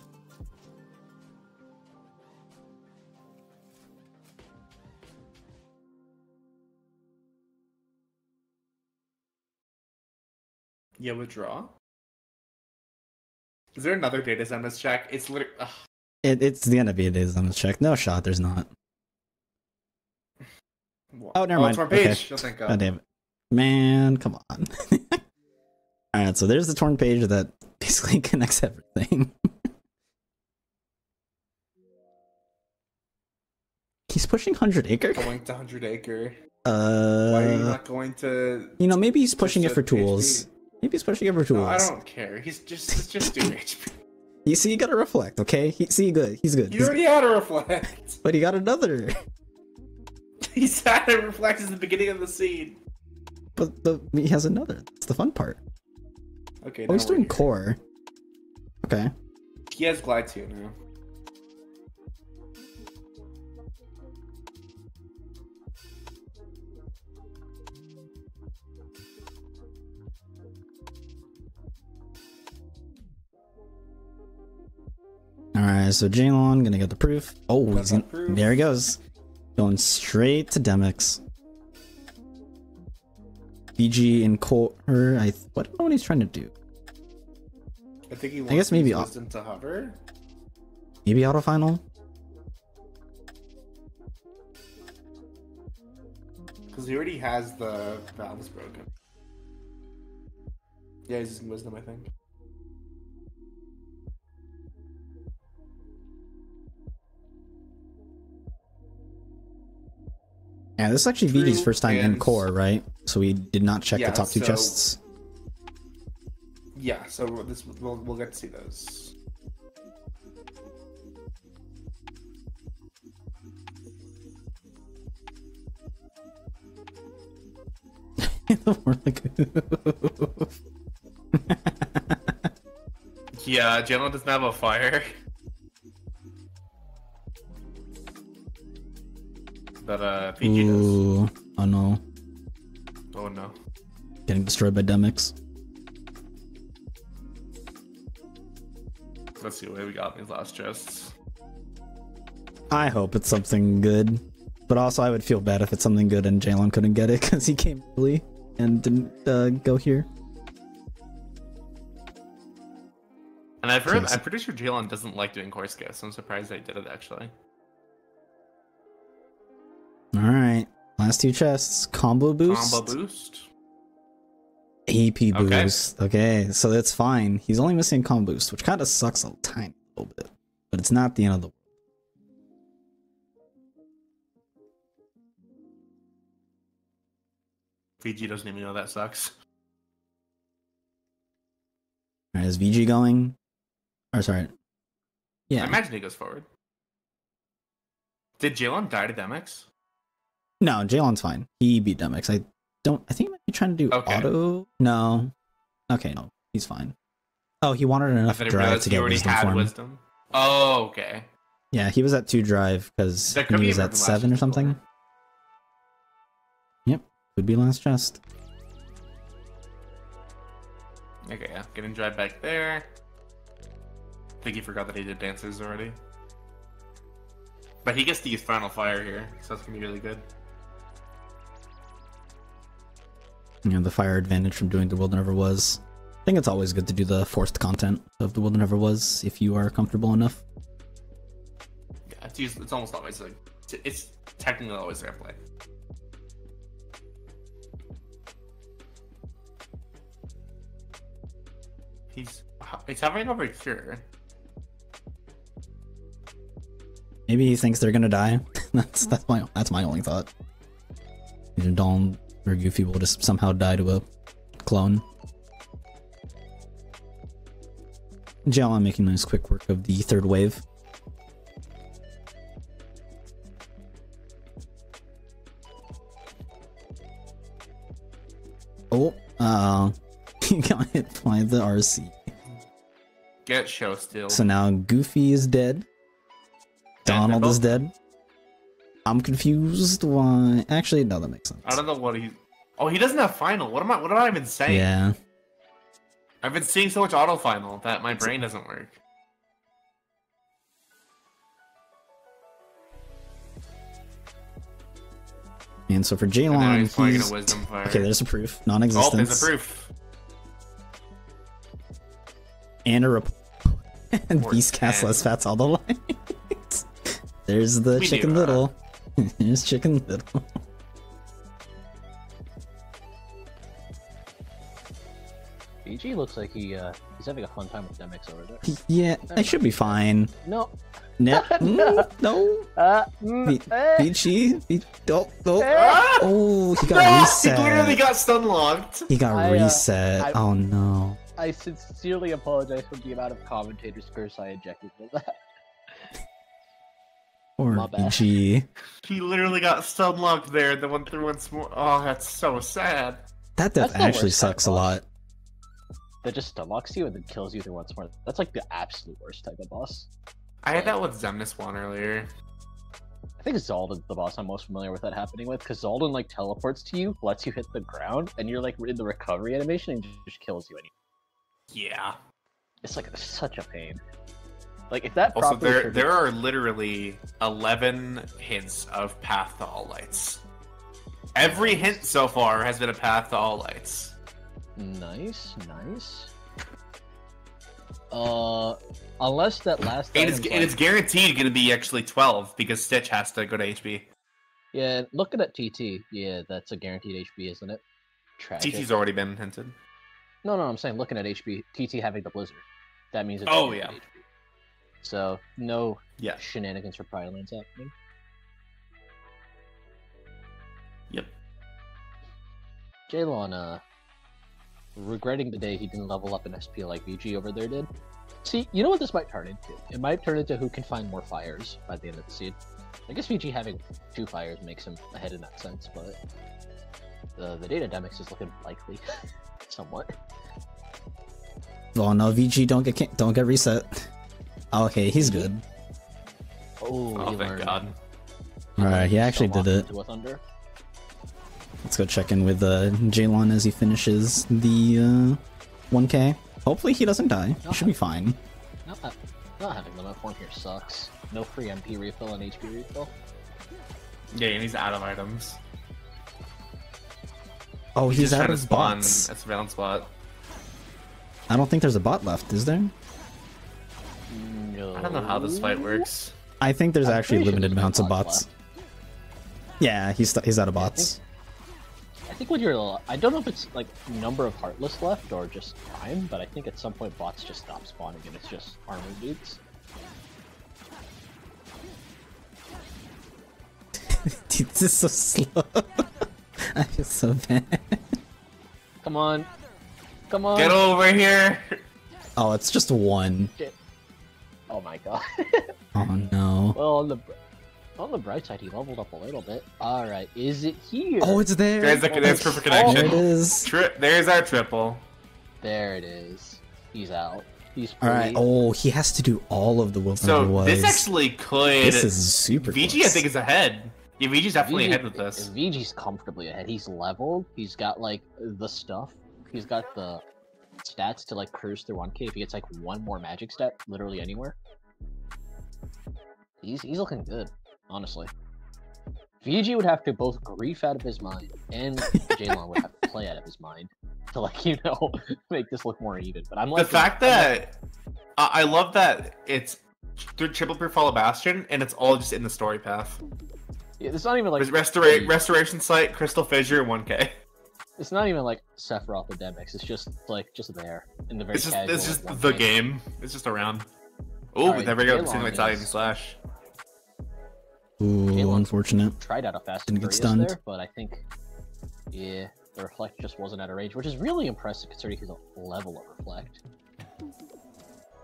Yeah, withdraw. Is there another data zenith check? It's literally. Ugh. It, it's the end of it is on the check. No shot, there's not. Oh, never oh, mind. It's Okay. page. Oh, thank God. God damn it. Man, come on. Alright, so there's the torn page that basically connects everything. He's pushing 100 acre? Going to 100 acre. Uh, Why are you not going to? you know, maybe he's pushing it for tools. HP? Maybe he's pushing it for tools. No, I don't care. He's just he's just doing HP. You see, you gotta reflect, okay? He, see, good. He's good. You He's- already had a reflect. but he got another. He's had a reflect since the beginning of the scene. But the, he has another. That's the fun part. Okay. Oh, he's doing here. core. Okay. He has glide too now. Alright, so Jaylawn gonna get the proof. Oh, he's gonna, proof. there he goes. Going straight to Demyx. VG and core. I what I don't know what he's trying to do. I think he wants guess maybe wisdom to hover. Maybe auto final. Because he already has the valves broken. Yeah, he's using wisdom, I think. Yeah, this is actually VG's True, first time in core, right? So we did not check Yeah, the top two so- chests. Yeah, so this we'll we'll get to see those. We're like, Yeah, Jaylawn doesn't have a fire. But uh VG does. Oh no, no. getting destroyed by Demyx. Let's see what we got in these last chests. I hope it's something good, but also I would feel bad if it's something good and Jaylawn couldn't get it because he came early and didn't uh, go here. And I've heard Jeez. I'm pretty sure Jaylawn doesn't like doing scale, so I'm surprised they did it actually. Last two chests, combo boost, Combo boost. AP Okay. boost. Okay. so that's fine. He's only missing combo boost, which kind of sucks a tiny little bit, but it's not the end of the world. VG doesn't even know that sucks. All right, is VG going? Or sorry, Yeah. I yeah, imagine he goes forward. Did Jaylawn die to Demyx? No, Jaylawn's fine. He beat Demyx. I don't. I think he might be trying to do Okay. auto. No, okay, no, he's fine. Oh, he wanted enough drive to get wisdom form. wisdom. Oh, okay. Yeah, he was at two drive because he be was at seven or something. before. Yep, could be last chest. Okay, yeah. Getting drive back there. I think he forgot that he did dances already. But he gets to use Final Fire here, so that's gonna be really good. You know, the fire advantage from doing the world never was. I think it's always good to do the forced content of the world never was if you are comfortable enough. Yeah, it's used, it's almost always like it's technically always their play. He's he's hovering over here. Maybe he thinks they're gonna die. that's that's my that's my only thought. Dawn or Goofy will just somehow die to a clone. Jaylawn making nice quick work of the third wave. Oh, uh, he got hit by the RC. Get show still. So now Goofy is dead. Donald is dead. I'm confused why. Actually, no, that makes sense. I don't know what he. Oh, he doesn't have final. What am I? What am I even saying? Yeah. I've been seeing so much auto final that my brain doesn't work. And so for Jaylawn, he's he's gonna wisdom fire. okay. There's a proof, oh, non-existence, there's a proof. and a rep- and Beast Cast less fats all the lines. There's the We Chicken. Little. There's Chicken Little. VG looks like he uh he's having a fun time with Demyx over there. yeah, I should be fine. No. No, mm, no. Uh, mm, Be- eh, Peachy, Be- oh, oh, Ah! oh, he got No! reset. He literally got stun locked. He got I, uh, reset. I- oh no. I sincerely apologize for the amount of commentators curse I injected with that. Poor My bad. VG. He literally got stun locked there. Then went through once more. Oh, that's so sad. That death That's actually sucks a lot. That just stomachs you and then kills you through once more. That's like the absolute worst type of boss. I had that with Xemnas one earlier. I think Xaldin's the boss I'm most familiar with that happening with, because Xaldin like teleports to you, lets you hit the ground, and you're like in the recovery animation and just kills you. And Yeah. it's like such a pain. Like if that Also, properly there triggered- there are literally eleven hints of path to all lights. Every hint so far has been a path to all lights. Nice, nice. Uh, unless that last. And it's, item's, and it's guaranteed going to be actually 12 because Stitch has to go to HB. yeah, looking at TT, yeah, that's a guaranteed HB, isn't it? Tragic. TT's already been hinted. No, no, I'm saying looking at HB, TT having the blizzard. That means it's Oh, yeah. HB. So no Yeah. shenanigans for Pride Lands happening. Yep. Jaylawn, uh, regretting the day he didn't level up an SP like VG over there did. See, you know what this might turn into? It might turn into who can find more fires by the end of the seed. I guess VG having two fires makes him ahead in that sense, but the the data Demyx is looking likely, somewhat. Oh no, VG don't get can- don't get reset. Okay, he's good. Oh, Oh, thank learned. God. Alright, he actually did it. into a thunder. Let's go check in with uh, Jaylawn as he finishes the uh, 1K. Hopefully he doesn't die. He should be fine. Not, ha- not having limit form here sucks. No free MP refill and HP refill. Yeah, and he's out of items. Oh, he's, just out of spawn bots. a surveillance spot. I don't think there's a bot left, is there? No. I don't know how this fight works. I think there's I'm actually pretty sure limited amounts of bots bots. Yeah, he's he's out of Yeah, I bots. I think when you're, I don't know if it's like number of heartless left or just time, but I think at some point bots just stop spawning and it's just armor dudes. Dude, this is so slow. I feel so bad. Come on, come on. Get over here! Oh, it's just one. Oh my god. Oh no. well, on the on the bright side, he leveled up a little bit. All right, is it here? Oh, it's there. There's, the, there's oh, perfect There it connection. is. Tri- there's our triple. there it is. He's out. He's All right. Oh, he has to do all of the will So was. this actually could. This is super. VG, I think, is ahead. Yeah, VG's definitely VG ahead with this. VG's comfortably ahead. He's leveled. He's got like the stuff. He's got the stats to like cruise through 1k. If he gets like one more magic stat, literally anywhere, he's he's looking good. Honestly, VG would have to both grief out of his mind, and Jaylawn would have to play out of his mind to like you know make this look more even. But I'm like The like fact that I I love that it's through triple proof Hollow Bastion and it's all just in the story path. yeah, it's not even like Restora- restoration site, crystal fissure, 1k. It's not even like Sephiroth or Demyx. It's just like just there in the very It's just it's just the game. It's just around. Oh, Alright, there we go. Jaylawn Single Italian slash. Ooh, Jaylawn. unfortunate. tried out a fast Didn't and get stunned. there, but I think, yeah, the reflect just wasn't at a range, which is really impressive considering his level of reflect.